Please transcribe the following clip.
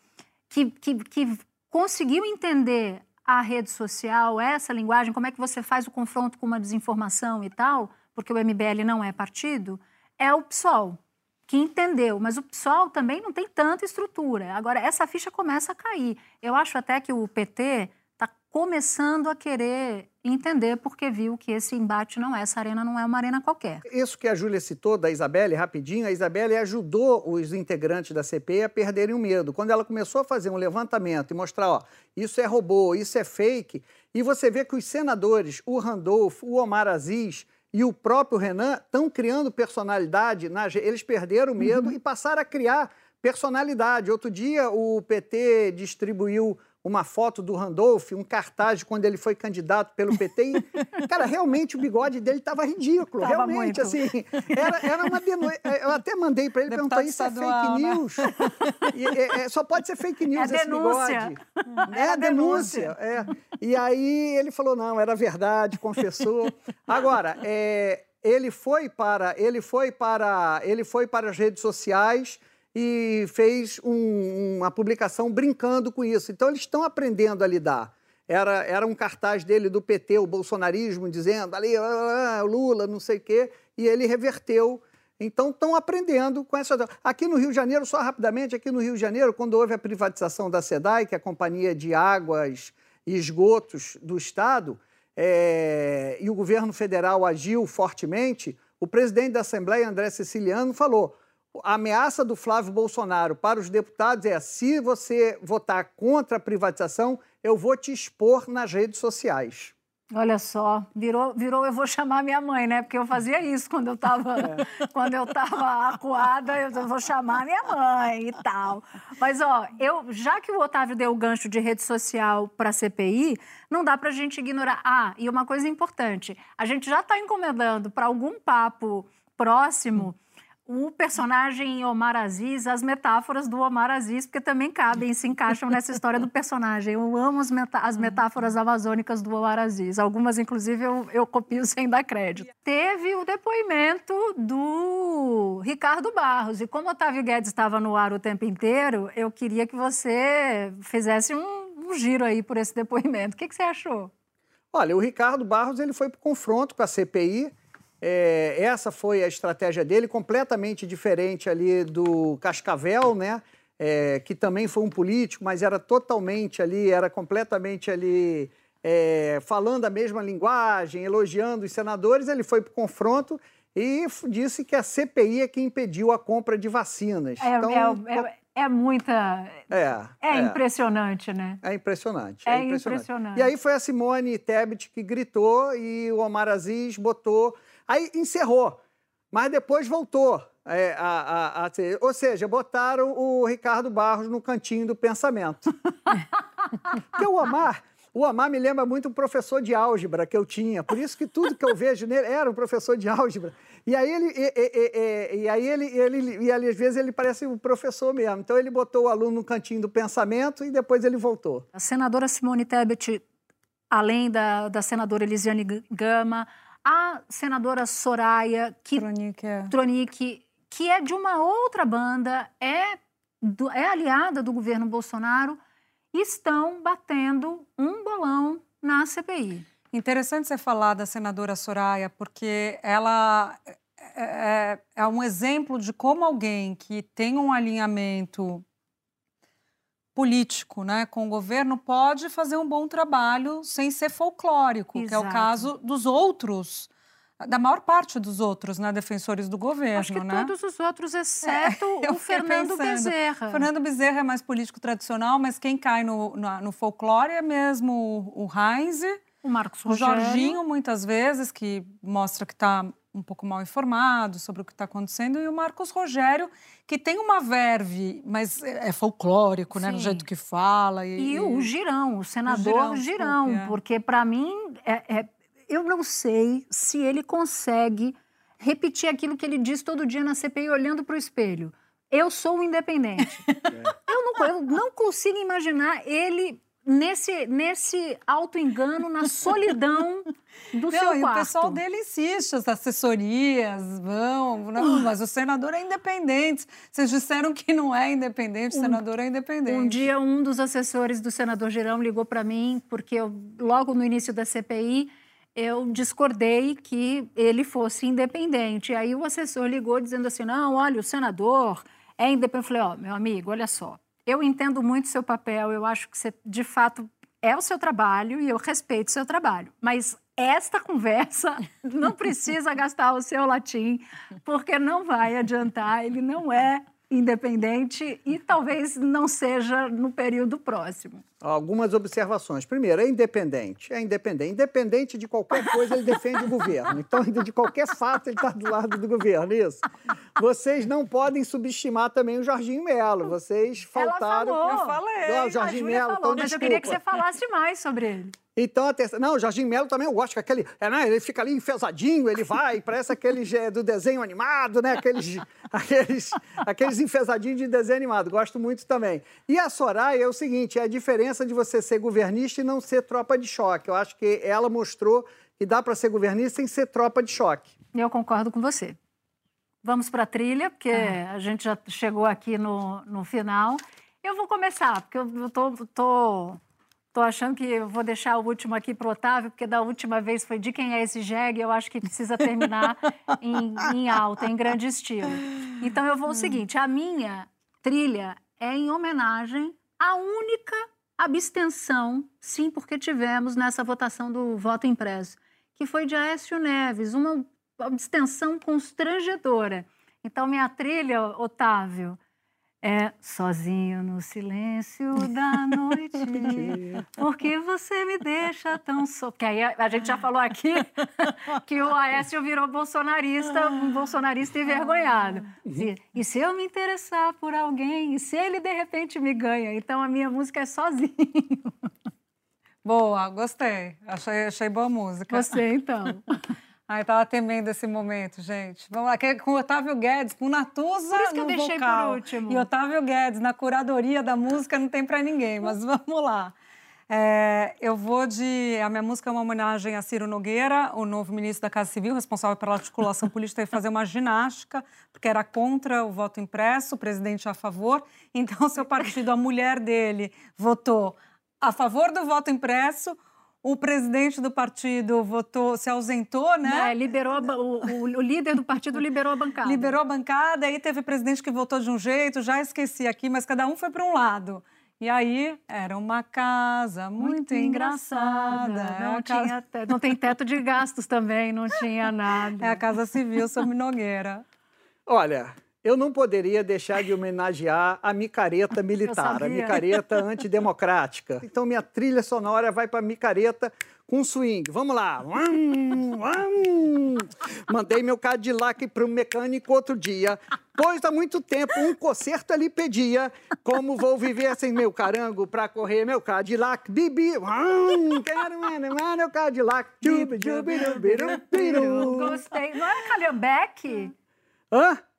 que, que, que conseguiu entender a rede social, essa linguagem, como é que você faz o confronto com uma desinformação e tal, porque o MBL não é partido, é o PSOL, que entendeu. Mas o PSOL também não tem tanta estrutura. Agora, essa ficha começa a cair. Eu acho até que o PT está começando a querer entender porque viu que esse embate não é, essa arena não é uma arena qualquer. Isso que a Júlia citou da Isabelle, rapidinho, a Isabelle ajudou os integrantes da CPI a perderem o medo. Quando ela começou a fazer um levantamento e mostrar, ó, isso é robô, isso é fake, e você vê que os senadores, o Randolph, o Omar Aziz e o próprio Renan estão criando personalidade, na... eles perderam o medo uhum. e passaram a criar personalidade. Outro dia o PT distribuiu uma foto do Randolph, um cartaz de quando ele foi candidato pelo PT. E, cara, realmente o bigode dele estava ridículo. Tava realmente, muito. assim. Era, era uma denúncia. Eu até mandei para ele Deputado perguntar: isso é estadual, fake né? news? E, é, é, só pode ser fake news É esse denúncia. bigode. É Era a denúncia. é. E aí ele falou: não, era verdade, confessou. Agora, é, ele foi para ele foi para ele foi para as redes sociais e fez um- uma publicação brincando com isso. Então eles estão aprendendo a lidar. Era, era um cartaz dele do PT, o bolsonarismo, dizendo ali, ah, Lula, não sei o quê, e ele reverteu. Então estão aprendendo com essa. Aqui no Rio de Janeiro, só rapidamente, aqui no Rio de Janeiro, quando houve a privatização da SEDAI, que é a Companhia de Águas e Esgotos do Estado, é, e o governo federal agiu fortemente, o presidente da Assembleia, André Siciliano, falou: a ameaça do Flávio Bolsonaro para os deputados é: se você votar contra a privatização, eu vou te expor nas redes sociais. Olha só, virou, virou, eu vou chamar minha mãe, né? Porque eu fazia isso quando eu estava quando eu tava acuada, eu vou chamar minha mãe e tal. Mas ó, eu já que o Otávio deu o gancho de rede social para a CPI, não dá para a gente ignorar. Ah, e uma coisa importante, a gente já está encomendando para algum papo próximo o personagem Omar Aziz, as metáforas do Omar Aziz, porque também cabem, se encaixam nessa história do personagem. Eu amo as, as metáforas amazônicas do Omar Aziz. Algumas, inclusive, eu, eu copio sem dar crédito. Teve o depoimento do Ricardo Barros. E como Otávio Guedes estava no ar o tempo inteiro, eu queria que você fizesse um, um giro aí por esse depoimento. O que, que você achou? Olha, o Ricardo Barros ele foi para o confronto com a CPI. É, essa foi a estratégia dele, completamente diferente ali do Cascavel, né? É, que também foi um político, mas era totalmente ali, era completamente ali é, falando a mesma linguagem, elogiando os senadores. Ele foi para o confronto e disse que a CPI é que impediu a compra de vacinas. É, Então, é, é, é muita. é, É, impressionante, né? é impressionante. É impressionante. E aí foi a Simone Tebet que gritou e o Omar Aziz botou. Aí encerrou, mas depois voltou. é, a, a- a ou seja, botaram o Ricardo Barros no cantinho do pensamento. Porque o Omar. O Omar me lembra muito um professor de álgebra que eu tinha, por isso que tudo que eu vejo nele era um professor de álgebra. E aí ele, e, e- e- e- aí ele, ele, e às vezes ele parece um professor mesmo. Então ele botou o aluno no cantinho do pensamento e depois ele voltou. A senadora Simone Tebet, além da, da senadora Elisiane Gama, a senadora Soraya que, Tronic, é. Tronic, que é de uma outra banda, é, do- é aliada do governo Bolsonaro, estão batendo um bolão na CPI. Interessante você falar da senadora Soraya, porque ela é, é- é um exemplo de como alguém que tem um alinhamento político né, com o governo pode fazer um bom trabalho sem ser folclórico, que é o Exato. caso dos outros, da maior parte dos outros né, defensores do governo. Acho que né? todos os outros, exceto eu o Fernando pensando. Bezerra. Fernando Bezerra é mais político tradicional, mas quem cai no, na- no folclore é mesmo o Heinz, O Marcos o Rogério. Jorginho, muitas vezes, que mostra que está um pouco mal informado sobre o que está acontecendo, e o Marcos Rogério, que tem uma verve, mas é é folclórico, né? No Sim. jeito que fala. E, E o Girão, o senador Girão, Girão, desculpe, é. porque para mim é- é- eu não sei se ele consegue repetir aquilo que ele diz todo dia na CPI olhando para o espelho. Eu sou o independente. eu, não, eu não consigo imaginar ele nesse, nesse auto-engano, na solidão do Não, seu e quarto. o pessoal dele insiste, as assessorias vão, não, mas o senador é independente. Vocês disseram que não é independente, o senador é independente. Um dia, um dos assessores do senador Girão ligou para mim, porque eu, logo no início da CPI, eu discordei que ele fosse independente. Aí o assessor ligou dizendo assim: não, olha, o senador é independente. Eu falei: ó, meu amigo, olha só, eu entendo muito seu papel, eu acho que você, de fato, é o seu trabalho e eu respeito o seu trabalho. Mas esta conversa não precisa gastar o seu latim, porque não vai adiantar, ele não é independente e talvez não seja no período próximo. Algumas observações. Primeiro, é independente. É independente. Independente de qualquer coisa, ele defende o governo. Então, de qualquer fato, ele está do lado do governo, isso. vocês não podem subestimar também o Jorginho Melo. Vocês faltaram. Ela falou. Eu falei. Não, o Jorginho Melo, falou, então mas eu queria que você desculpa. falasse mais sobre ele. Então, a terceira... Não, o Jorginho Melo também eu gosto, que aquele. É, né, ele fica ali enfesadinho, ele vai, parece aqueles é, do desenho animado, né? Aqueles, aqueles, aqueles enfesadinhos de desenho animado. Gosto muito também. E a Soraya é o seguinte: é a diferença de você ser governista e não ser tropa de choque. Eu acho que ela mostrou que dá para ser governista sem ser tropa de choque. Eu concordo com você. Vamos para a trilha, porque a gente já chegou aqui no, no final. Eu vou começar, porque eu eu tô, tô, tô achando que eu vou deixar o último aqui para o Otávio, porque da última vez foi de quem é esse jegue, eu acho que precisa terminar em, em alta, em grande estilo. Então eu vou o seguinte, a minha trilha é em homenagem à única abstenção, sim, porque tivemos nessa votação do voto impresso, que foi de Aécio Neves, uma abstenção constrangedora. Então, minha trilha, Otávio, é sozinho no silêncio da noite, porque você me deixa tão só. Porque aí a, gente já falou aqui que o Aécio virou bolsonarista, um bolsonarista envergonhado. E, e se eu me interessar por alguém, e se ele de repente me ganha? Então, a minha música é sozinho. Boa, gostei. Achei, achei boa música. Você, então. Ai, tava temendo esse momento, gente. Vamos lá, que é com o Otávio Guedes, com Natuza Por isso que eu deixei por vocal. último. E Otávio Guedes, na curadoria da música, não tem pra ninguém, mas vamos lá. É, eu vou de... A minha música é uma homenagem a Ciro Nogueira, o novo ministro da Casa Civil, responsável pela articulação política, que fazer uma ginástica, porque era contra o voto impresso, o presidente a favor. Então, seu partido, a mulher dele, votou a favor do voto impresso, o presidente do partido votou, se ausentou, né? É, liberou a o, o- líder do partido liberou a bancada. Liberou a bancada, aí teve presidente que votou de um jeito, já esqueci aqui, mas cada um foi para um lado. E aí era uma casa muito, Muito engraçada. engraçada. É Não, casa- tinha te- não tem teto de gastos também, não tinha nada. É a Casa Civil sob Nogueira. Olha, eu não poderia deixar de homenagear a micareta militar, a micareta antidemocrática. Então, minha trilha sonora vai para micareta com swing. Vamos lá. Uam, uam. Mandei meu Cadillac para o mecânico outro dia, pois há muito tempo um conserto ele pedia. Como vou viver sem meu carango para correr meu Cadillac? Bibi, uam, quero mais meu Cadillac. Gostei. Não era Calhambeck? Hã?